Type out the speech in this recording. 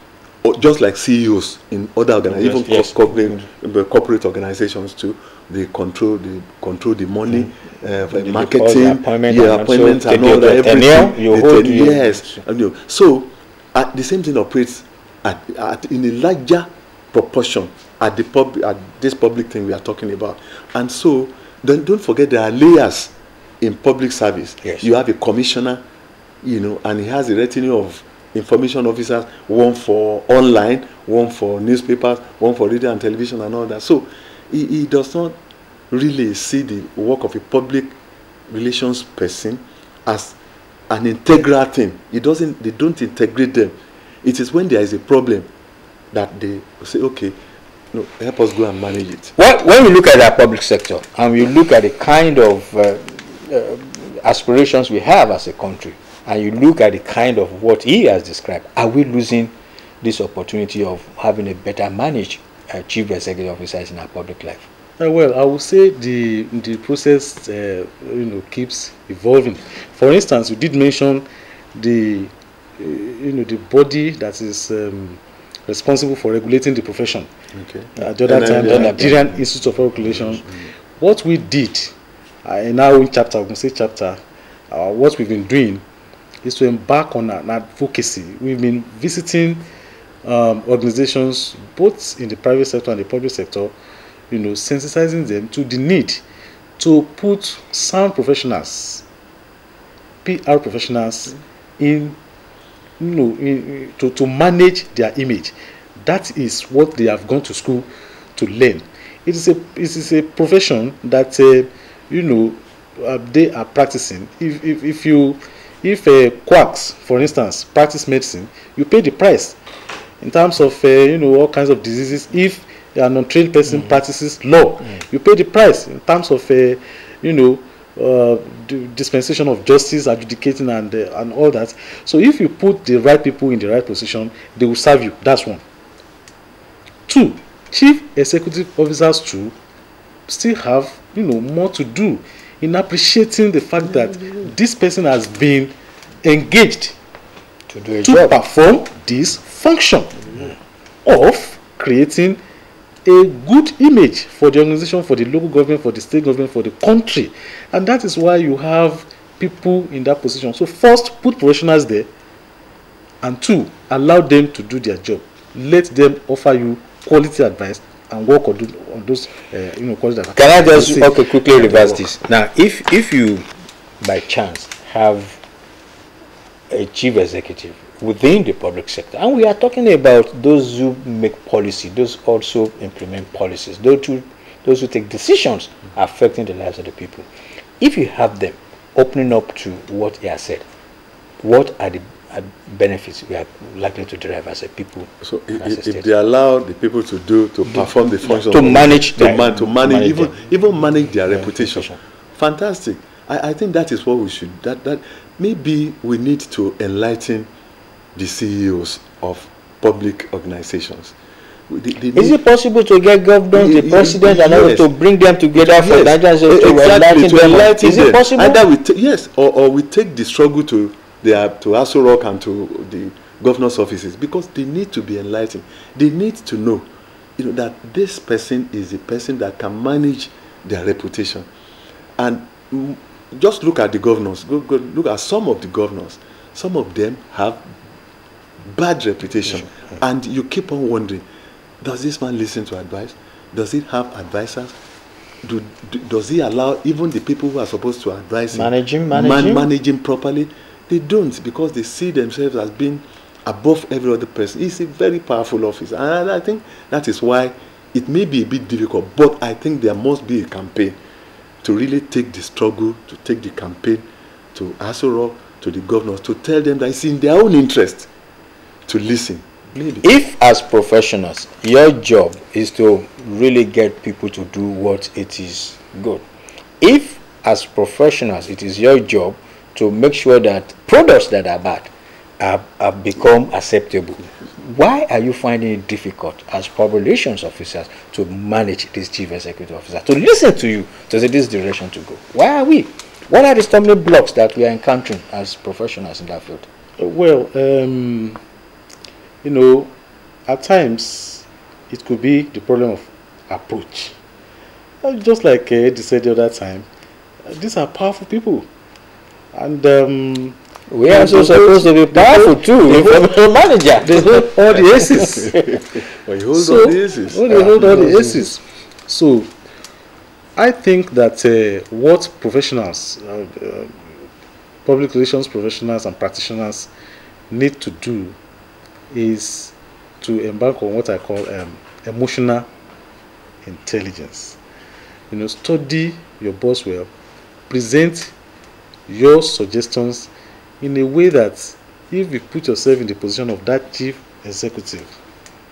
Or just like CEOs in other organizations, Yes, even yes. corporate, uh, corporate organizations too. They control. They control the money, uh, for The marketing, appointment, yeah, and appointments and take all that. tenure, Everything. you The hold ten- yes, and, you know, so uh, the same thing operates at, at in a larger proportion at the pub at this public thing we are talking about. And so don't, don't forget there are layers in public service. Yes. you have a commissioner you know and he has a retinue of information officers one for online one for newspapers one for radio and television and all that. So he, he does not really see the work of a public relations person as an integral thing. He doesn't they don't integrate them. It is when there is a problem that they say okay no help us go and manage it. Well, when we look at our public sector and we look at the kind of uh, uh, aspirations we have as a country, and you look at the kind of what he has described, are we losing this opportunity of having a better managed uh, chief executive officers in our public life? Uh, well, I would say the the process, uh, you know, keeps evolving. For instance, you did mention the, uh, you know, the body that is um, responsible for regulating the profession. okay Uh, the other And time, the yeah. Nigerian Institute of Regulation. What we did uh, in our own chapter, we can say chapter, uh, what we've been doing is to embark on an advocacy. We've been visiting um, organizations both in the private sector and the public sector, you know, sensitizing them to the need to put sound professionals, PR professionals, in, you know, in, to, to manage their image. That is what they have gone to school to learn. It is a it is a profession that uh, you know uh, they are practicing. If if, if you if uh, quacks, for instance, practice medicine, you pay the price in terms of uh, you know all kinds of diseases. If a non-trained person practices law, you pay the price in terms of uh, you know uh, dispensation of justice, adjudicating, and uh, and all that. So if you put the right people in the right position, they will serve you. That's one. Two, chief executive officers too still have you know more to do in appreciating the fact that this person has been engaged To do a to job. perform this function of creating a good image for the organization, for the local government, for the state government, for the country. And that is why you have people in that position. So, first, put professionals there, and two, allow them to do their job. Let them offer you quality advice and work on, on those, uh, you know, quality advice. Can I just okay quickly reverse this? Now, if if you by chance have a chief executive within the public sector, and we are talking about those who make policy, those also implement policies, those who those who take decisions affecting the lives of the people. If you have them opening up to what he has said, what are the uh, benefits we are likely to derive as a people? so i- as a i- if they allow the people to do to perform the function to manage to, their- man, to manage, manage even them. even manage their Their reputation. reputation. fantastic I, I think that is what we should that that maybe we need to enlighten the ceos of public organizations they- they Is it possible to get governors, the president, and yes. to bring them together for Yes, Nigerians e- to exactly, enlighten to enlighten Is them. it possible? Either we yes, or, or we take the struggle to their to Aso Rock and to the governor's offices because they need to be enlightened. They need to know, you know, that this person is a person that can manage their reputation, and mm, just look at the governors. Go, go look at some of the governors. Some of them have bad reputation, and you keep on wondering, does this man listen to advice? Does he have advisors? do, do, does he allow even the people who are supposed to advise him Managing, man- managing? managing properly? They don't because they see themselves as being above every other person. He's a very powerful officer, and I think that is why it may be a bit difficult. But I think there must be a campaign to really take the struggle, to take the campaign to Aso Rock, to the governors, to tell them that it's in their own interest to listen. Maybe. if as professionals your job is to really get people to do what it is good if as professionals it is your job to make sure that products that are bad have, have become acceptable why are you finding it difficult as relations officers to manage this chief executive officer to listen to you to say this is direction to go why are we what are the stumbling blocks that we are encountering as professionals in that field Well, um, you know, at times it could be the problem of approach. Just like uh, Eddie said the other time, uh, these are powerful people, and um, we are also supposed to be powerful too if we're a manager they hold all the aces. But you hold So- on the aces. Oh, they hold all the aces. So, I think that uh, what professionals, uh, uh, public relations professionals and practitioners need to do is to embark on what I call um, emotional intelligence. You know, study your boss well, present your suggestions in a way that if you put yourself in the position of that chief executive,